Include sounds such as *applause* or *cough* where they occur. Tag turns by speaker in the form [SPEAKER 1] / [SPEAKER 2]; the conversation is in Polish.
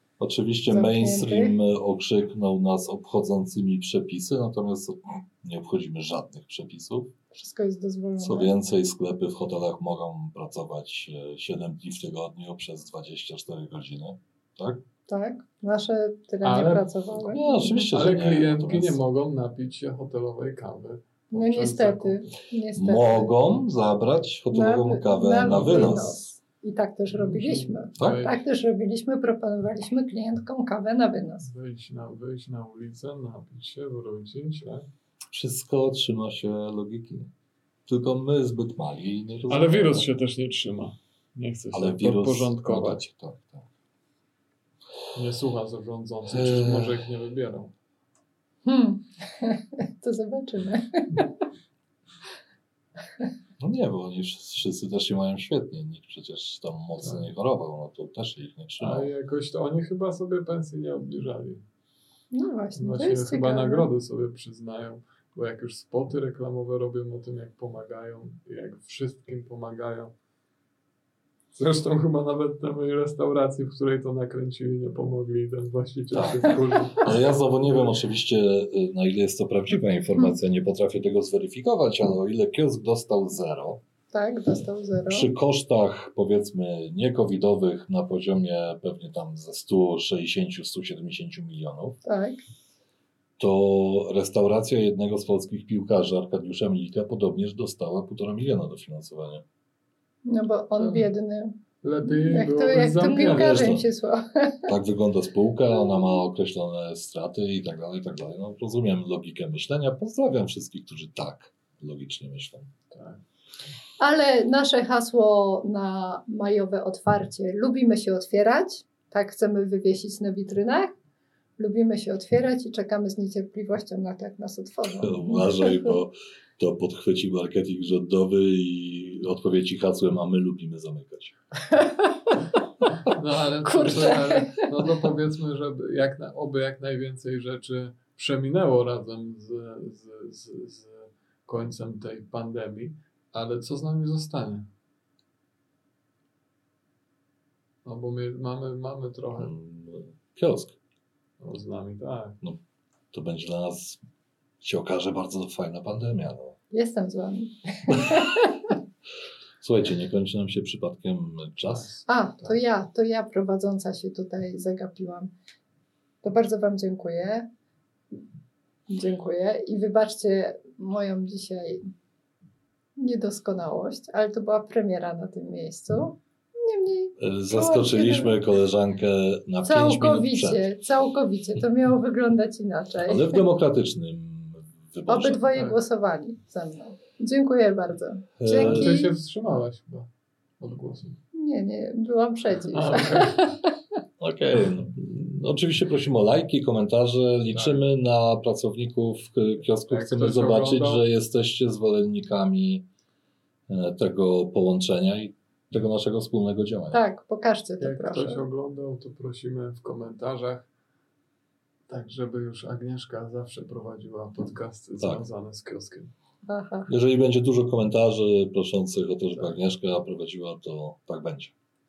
[SPEAKER 1] Oczywiście
[SPEAKER 2] zamkniętych.
[SPEAKER 1] mainstream okrzyknął nas obchodzącymi przepisy, natomiast nie obchodzimy żadnych przepisów.
[SPEAKER 2] Wszystko jest dozwolone.
[SPEAKER 1] Co więcej, sklepy w hotelach mogą pracować e, 7 dni w tygodniu przez 24 godziny. Tak?
[SPEAKER 2] Tak, nasze tyle nie pracowały.
[SPEAKER 1] Nie, oczywiście, że
[SPEAKER 3] Ale
[SPEAKER 1] nie.
[SPEAKER 3] klientki nie
[SPEAKER 1] natomiast
[SPEAKER 3] mogą napić się hotelowej kawy.
[SPEAKER 2] No niestety, niestety.
[SPEAKER 1] Mogą zabrać hotelową
[SPEAKER 2] Na-
[SPEAKER 1] kawę
[SPEAKER 2] na
[SPEAKER 1] na, wynos.
[SPEAKER 2] wynos. I tak też robiliśmy.
[SPEAKER 1] Tak?
[SPEAKER 2] Tak też robiliśmy, proponowaliśmy klientkom kawę na wynos.
[SPEAKER 3] Wyjść na, wyjść na ulicę, napić się, wrócić. Tak?
[SPEAKER 1] Wszystko trzyma się logiki. Tylko my zbyt mali. Nie
[SPEAKER 3] Ale wirus się też nie trzyma. Nie chce się
[SPEAKER 1] Ale wirus.
[SPEAKER 3] podporządkować.
[SPEAKER 1] Tak, tak, tak.
[SPEAKER 3] Nie słucha za rządzących, przecież może ich nie wybierą.
[SPEAKER 2] Hmm. *laughs* to zobaczymy.
[SPEAKER 1] No nie, bo oni wszyscy, wszyscy też się mają świetnie. Nikt przecież tam mocno
[SPEAKER 3] Tak.
[SPEAKER 1] nie chorował, no to też ich nie
[SPEAKER 3] A
[SPEAKER 1] trzymało.
[SPEAKER 3] jakoś to oni chyba sobie pensji nie obniżali.
[SPEAKER 2] No właśnie, to
[SPEAKER 3] Właśnie
[SPEAKER 2] jest
[SPEAKER 3] chyba
[SPEAKER 2] ciekawe.
[SPEAKER 3] nagrody sobie przyznają, bo jak już spoty reklamowe robią o tym, jak pomagają, jak wszystkim pomagają. Zresztą chyba nawet tej restauracji, w której to nakręcili, nie pomogli i ten właściciel
[SPEAKER 1] Tak.
[SPEAKER 3] się wkurzył.
[SPEAKER 1] Ale ja znowu nie wiem oczywiście, y, na ile jest to prawdziwa informacja, nie potrafię tego zweryfikować, ale o ile kiosk dostał zero,
[SPEAKER 2] Tak, dostał zero.
[SPEAKER 1] przy kosztach powiedzmy niekowidowych na poziomie pewnie tam ze 160-170 milionów,
[SPEAKER 2] Tak.
[SPEAKER 1] to restauracja jednego z polskich piłkarzy, Arkadiusza Milika, podobnież dostała 1,5 miliona dofinansowania.
[SPEAKER 2] No bo on
[SPEAKER 3] Tak.
[SPEAKER 2] biedny.
[SPEAKER 3] Lepiej
[SPEAKER 2] Jak to, jak to piłkarzem się sła. *laughs*
[SPEAKER 1] Tak wygląda spółka, ona ma określone straty i tak dalej, i tak dalej. No, rozumiem logikę myślenia. Pozdrawiam wszystkich, którzy tak logicznie myślą.
[SPEAKER 3] Tak.
[SPEAKER 2] Ale nasze hasło na majowe otwarcie. Lubimy się otwierać. Tak chcemy wywiesić na witrynach. lubimy się otwierać i czekamy z niecierpliwością na to, jak nas otworzą. *laughs*
[SPEAKER 1] Uważaj, bo to podchwyci marketing rządowy i odpowie ci hasłem, a my lubimy zamykać.
[SPEAKER 3] No ale, *laughs*
[SPEAKER 2] Kurczę.
[SPEAKER 3] ale no, no powiedzmy, żeby jak na, oby jak najwięcej rzeczy przeminęło razem z, z, z, z końcem tej pandemii, ale co z nami zostanie? No bo my mamy, mamy trochę
[SPEAKER 1] Mm, Kiosk.
[SPEAKER 3] no, z nami, tak.
[SPEAKER 1] To będzie dla nas, się okaże, bardzo fajna pandemia. No.
[SPEAKER 2] Jestem z wami. *laughs*
[SPEAKER 1] Słuchajcie, nie kończy nam się przypadkiem czas?
[SPEAKER 2] A, to ja, to ja prowadząca się tutaj zagapiłam. To bardzo Wam dziękuję. Dziękuję i wybaczcie moją dzisiaj niedoskonałość, ale to była premiera na tym miejscu. Niemniej
[SPEAKER 1] E, Zaskoczyliśmy koleżankę na 5 minut przed.
[SPEAKER 2] całkowicie, całkowicie to miało wyglądać inaczej.
[SPEAKER 1] Ale w demokratycznym.
[SPEAKER 2] Obydwoje
[SPEAKER 3] tak.
[SPEAKER 2] głosowali ze mną. Dziękuję bardzo.
[SPEAKER 1] E,
[SPEAKER 2] Dzięki.
[SPEAKER 3] Ty się wstrzymałaś chyba od głosu.
[SPEAKER 2] Nie, nie, byłam przeciw.
[SPEAKER 3] Okej. *laughs*
[SPEAKER 1] Okej. No, no, oczywiście prosimy o lajki, komentarze. Liczymy na pracowników kiosku.
[SPEAKER 3] Jak
[SPEAKER 1] Chcemy zobaczyć,
[SPEAKER 3] oglądał-
[SPEAKER 1] że jesteście zwolennikami e, tego połączenia i tego naszego wspólnego działania.
[SPEAKER 2] Tak, pokażcie to
[SPEAKER 3] Jak
[SPEAKER 2] proszę.
[SPEAKER 3] ktoś oglądał, to prosimy w komentarzach, tak żeby już Agnieszka zawsze prowadziła podcasty
[SPEAKER 1] Tak.
[SPEAKER 3] związane z kioskiem.
[SPEAKER 2] Aha.
[SPEAKER 1] Jeżeli będzie dużo komentarzy proszących o to, żeby
[SPEAKER 3] Tak.
[SPEAKER 1] Agnieszka prowadziła, to tak będzie.